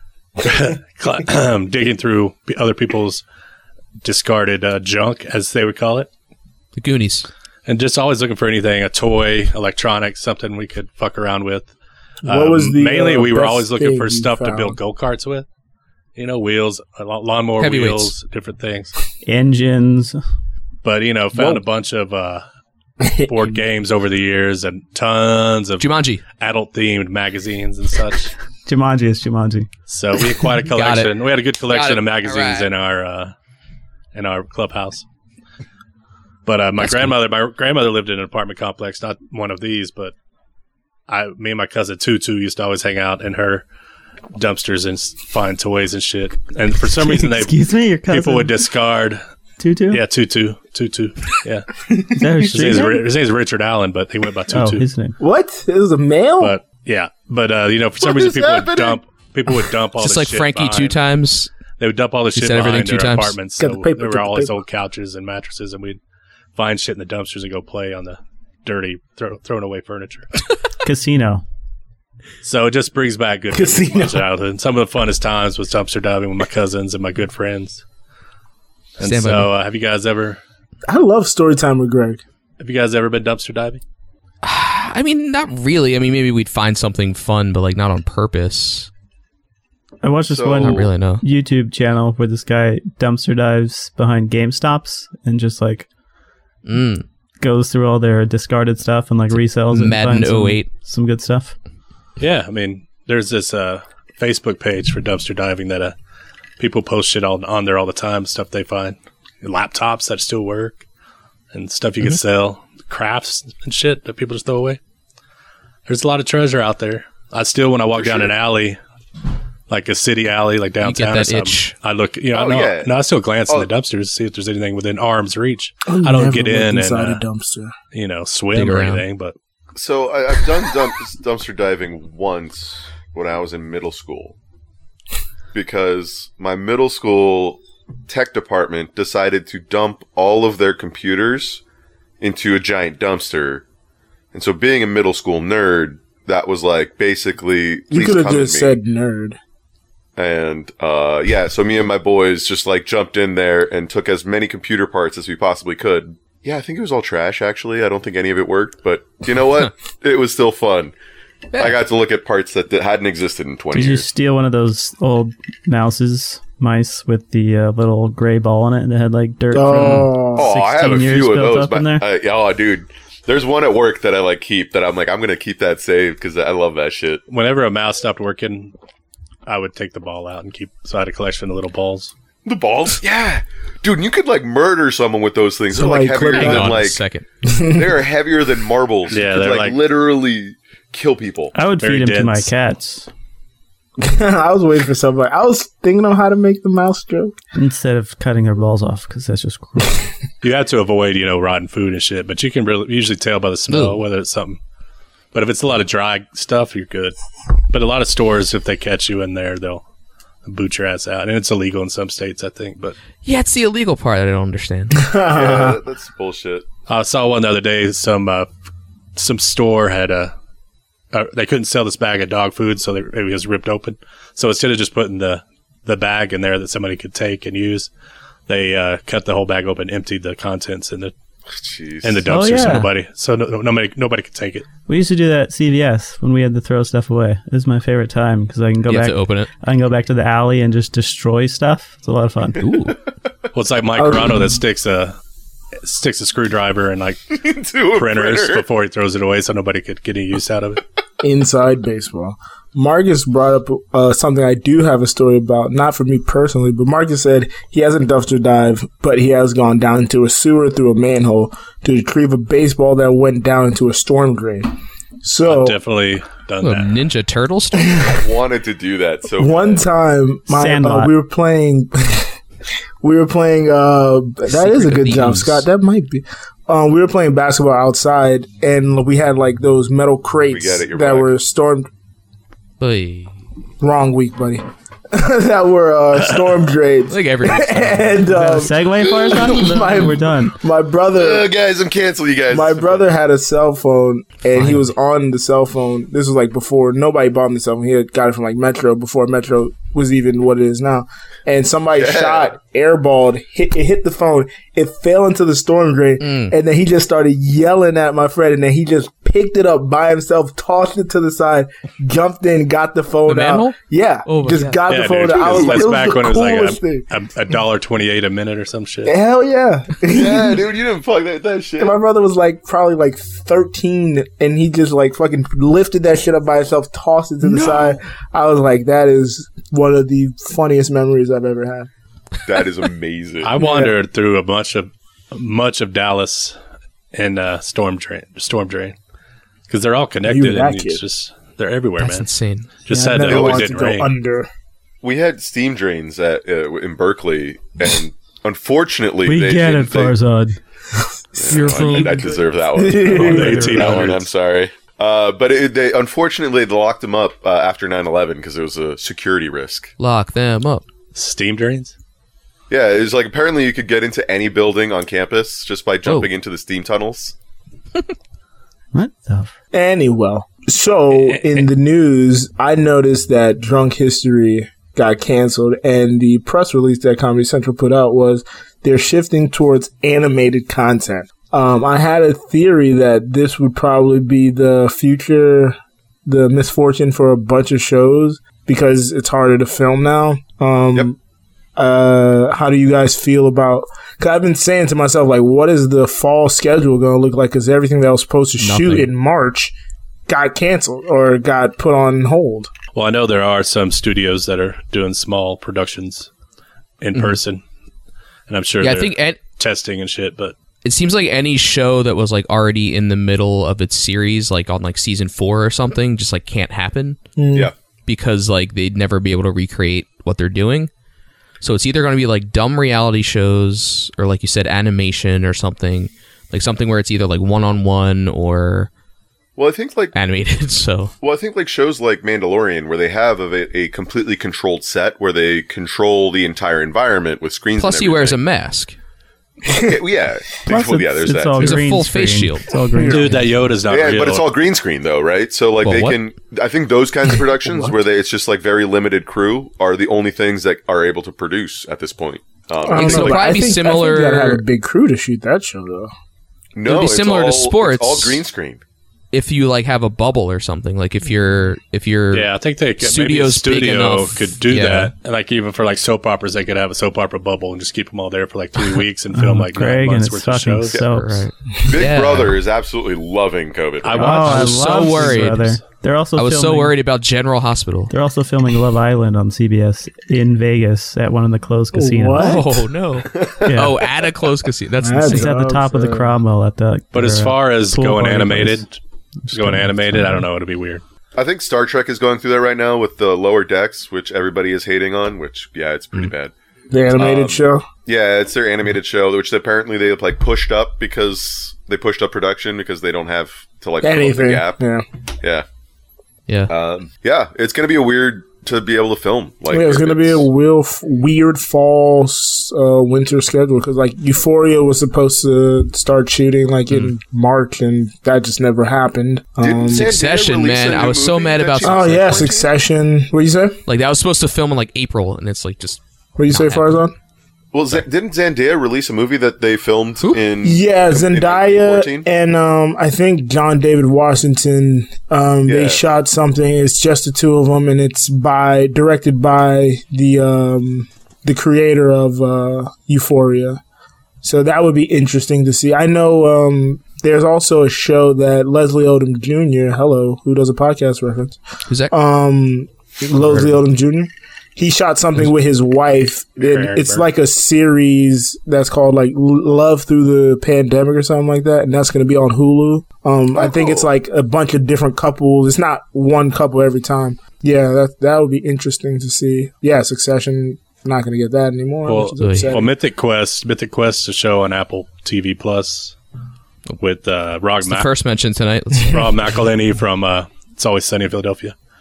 dumpsters, cl- digging through p- other people's discarded uh, junk, as they would call it, The Goonies. and just always looking for anything—a toy, electronics, something we could fuck around with. What was the, Um, mainly? uh, we were best always looking thing for you stuff to found? build go karts with. You know, wheels, uh, lawn- lawnmower Heavy wheels, different things. Engines. But you know, found a bunch of uh, board games over the years and tons of Jumanji. adult-themed magazines and such. Jumanji is Jumanji. So we had quite a Got it. collection. We had a good Got collection it. of magazines Alright. in our uh, in our clubhouse. But uh, my grandmother, my grandmother lived in an apartment complex, not one of these. But I, me and my cousin Tutu used to always hang out in her dumpsters and s- find toys and shit. And for some reason, they Excuse me, your cousin. people would discard. Tutu? Yeah, Tutu, Tutu. Yeah, Is that her his name's, street Ri- name? his name's Richard Allen, but he went by Tutu Oh, his name. What? It was a male. but yeah, but uh, you know, for some What reason, is people happening? would dump. People would dump all Just the like shit Frankie behind. two times. They would dump all the shit said behind everything two their times. apartments. Got so the paper, there got were the all these paper. old couches and mattresses, and we'd find shit in the dumpsters and go play on the dirty, throw, thrown away furniture. Casino. So it just brings back good memories of my childhood. Some of the funnest times was dumpster diving with my cousins and my good friends. And Stand by so, uh, have you guys ever I love story time with Greg. have you guys ever been dumpster diving? I mean, not really. I mean, maybe we'd find something fun, but like not on purpose. I watched this So- one Not really. No. YouTube channel where this guy dumpster dives behind Game Stops and just like Mm. goes through all their discarded stuff and like resells it. and Madden finds some- 08. Some good stuff. Yeah, I mean, there's this uh, Facebook page for dumpster diving that uh, people post shit on, on there all the time. Stuff they find, laptops that still work, and stuff you can sell, crafts and shit that people just throw away. There's a lot of treasure out there. I still, when I walk For down sure. an alley, like a city alley, like get downtown, or that something, itch. I look, you know, Oh, no, yeah. no, I still glance Oh. in the dumpsters to see if there's anything within arm's reach. I don't Oh, never get look in and inside uh, a dumpster. you know swim Dig or around. anything, but So I, I've done dump, dumpster diving once when I was in middle school because my middle school tech department decided to dump all of their computers into a giant dumpster. And so being a middle school nerd, that was like basically You "Please could have come at just me." said nerd. and uh yeah, so me and my boys just like jumped in there and took as many computer parts as we possibly could. Yeah, I think it was all trash actually. I don't think any of it worked, but you know what? it was still fun. I got to look at parts that, that hadn't existed in 20 Did you years. steal one of those old mouses, mice with the uh, little gray ball in it that had like Hmm. dirt? Oh, Oh, I have a 16 years few of built those. up in But, there? uh, yeah, oh, dude. There's one at work that I like keep that I'm like I'm gonna keep that saved because I love that shit. whenever a mouse stopped working, I would take the ball out and keep. So I had a collection of little balls. The balls, yeah, dude. and You could like murder someone with those things. So, They're like like, heavier clip Hang than on a like second. they are heavier than marbles. Yeah, you could, they're, like, like- literally kill people. I would Very feed him to my dense. cats I was waiting for something. I was thinking of how to make the mouse joke. instead of cutting their balls off because that's just cruel. You have to avoid, you know, rotten food and shit, but you can really usually tell by the smell Ooh. whether it's something. But if it's a lot of dry stuff, you're good. But a lot of stores, if they catch you in there, they'll boot your ass out, and it's illegal in some states, I think. But Yeah, it's the illegal part that I don't understand. yeah, that- that's bullshit. I saw one the other day. Some uh, some store had a uh, they couldn't sell this bag of dog food, so they, it was ripped open. So instead of just putting the the bag in there that somebody could take and use, they uh, cut the whole bag open, emptied the contents in the Jeez. in the Oh, dumpster, so yeah. nobody so no, nobody nobody could take it. we used to do that at CVS when we had to throw stuff away. It was my favorite time because I can go you have back. to open it. I can go back to the alley and just destroy stuff. It's a lot of fun. Ooh. Well, it's like Mike Oh. Carano that sticks a sticks a screwdriver and like Into a printers printer. before he throws it away, so nobody could get any use out of it. Inside baseball. Marcus brought up uh, something I do have a story about, not for me personally, but Marcus said he hasn't dumpster dive, but he has gone down into a sewer through a manhole to retrieve a baseball that went down into a storm drain. Oh. So Definitely done Little that. Ninja Turtle stuff. wanted to do that so one time my, uh, Sandlot. we were playing we were playing uh that is a Secret good job News. scott that might be um we were playing basketball outside and we had like those metal crates get it, you're that back. were stormed Oy. wrong week buddy that were uh storm drains Like everything's and A um, segue for us? Don? my- Then We're done. my brother Uh, guys, I'm canceling you guys. my brother had a cell phone and he was on the cell phone. This was like before nobody bought him the cell phone. He had got it from like Metro before Metro was even what it is now. And somebody shot, airballed, hit it hit the phone. It fell into the storm drain, Mm. and then he just started yelling at my friend. And then he just picked it up by himself, tossed it to the side, jumped in, got the phone The out. manhole? Yeah, Oh my just God. got Yeah, the phone dude, out. I was like, that's it was back the when it was coolest like thing. a- a- a dollar twenty eight a minute or some shit. Hell yeah! yeah, dude, you didn't fuck that, that shit. And my brother was like probably like 13 and he just like fucking lifted that shit up by himself, tossed it to the side. I was like, that is one of the funniest memories I've ever had. That is amazing. I wandered through a bunch of much of Dallas and uh, storm drain, storm drain, because they're all connected. You were and that it's kid. just they're everywhere, That's man. insane. Just I sad that it never always wanted didn't to go rain. under. we had steam drains at uh, in Berkeley, and unfortunately, We they get it, didn't think- Farzad. You're I, I deserve that one. that one. I'm 1800s. sorry. Uh, but it, they unfortunately they locked them up uh, after 9/11 because it was a security risk. Lock them up. Steam drains. Yeah, it was like apparently you could get into any building on campus just by jumping into the steam tunnels. What the? F- Anyway, So in the news, I noticed that Drunk History got canceled, and the press release that Comedy Central put out was they're shifting towards animated content. Um, I had a theory that this would probably be the future, the misfortune for a bunch of shows because it's harder to film now. Um, Yep. uh, how do you guys feel about? Cause I've been saying to myself, like, what is the fall schedule going to look like? Because everything that I was supposed to shoot Nothing. in March got canceled or got put on hold. Well, I know there are some studios that are doing small productions in person, and I'm sure Yeah, I they're think an- testing and shit. But it seems like any show that was like already in the middle of its series, like on like season four or something, just like can't happen Yeah. because like they'd never be able to recreate what they're doing. So it's either going to be like dumb reality shows or like you said, animation or something, like something where it's either like one on one or Well, I think like animated. So well, I think like shows like Mandalorian, where they have a, a completely controlled set where they control the entire environment with screens. plus and he wears a everything. mask. yeah, yeah. Plus, well, yeah, it's, there's it's that. all too. There's a green full screen. face shield. It's all green. dude, that Yoda's not yeah, real. but it's all green screen though, right? So like Well, they what? can. I think those kinds of productions where they it's just like very limited crew are the only things that are able to produce at this point. Um, I I don't think, know. like, probably be similar- I think that had a big crew to shoot that show though. no, it'd be it's similar to all- it's sports. all green screen. If you like have a bubble or something, like if you're if you're yeah, I think they could, maybe a Studio's big studio enough, could do yeah. that. And like even for like soap operas, they could have a soap opera bubble and just keep them all there for like three weeks and film like nine Greg Oh, and Oh months it's worth of fucking shows. soaps. right. Big Yeah. Brother is absolutely loving COVID. I right Oh, now. watched. I, was so love Big worried. Brother. They're also I was so filming- worried about General Hospital. They're also filming Love Island on CBS in Vegas at one of the closed casinos. What? Oh no! Yeah. Oh, at a closed casino. That's That's It's insane. at the top of the Drugs, uh, Cromwell at the. But as or, uh, far as pool going party animated, place. just going animated, I don't know. It'll be weird. I think Star Trek is going through that right now with the lower decks, which everybody is hating on. Which yeah, it's Mm. pretty bad. The animated Um, show. Yeah, it's their animated show, which apparently they like pushed up because they pushed up production because they don't have to like fill up Anything. the gap. Yeah. Yeah, Yeah. um, yeah, it's gonna be a weird to be able to film. Like yeah, it's gonna be a real f- weird fall s- uh, winter schedule because like Euphoria was supposed to start shooting like in March and that just never happened. Um, Didn't Zendaya Succession, release a man. new I was so movie mad that about she- oh yeah, Succession? Succession. What do you say? What Like that was supposed to film in like April, and it's like just do you say, Not Farzan? Well, Z- didn't Zendaya release a movie that they filmed Who? in? Yeah, in Zendaya 2014? and um, I think John David Washington. Um, Yeah. They shot something. It's just the two of them, and it's by directed by the um, the creator of uh, Euphoria. So that would be interesting to see. I know um, there's also a show that Leslie Odom Jr. Hello, who does a podcast reference? who's that? Um, Leslie Odom Jr. He shot something with his wife. It, it's like a series that's called like L- Love Through the Pandemic or something like that, and that's going to be on Hulu. Um, Oh, I think it's like a bunch of different couples. It's not one couple every time. Yeah, that that would be interesting to see. Yeah, Succession. Not going to get that anymore. Well, which is uh, upsetting. Well, Mythic Quest, Mythic Quest, is a show on Apple TV Plus with uh, Rob, it's the Ma- first mention tonight. Let's- Rob McElhenney from uh, It's Always Sunny in Philadelphia.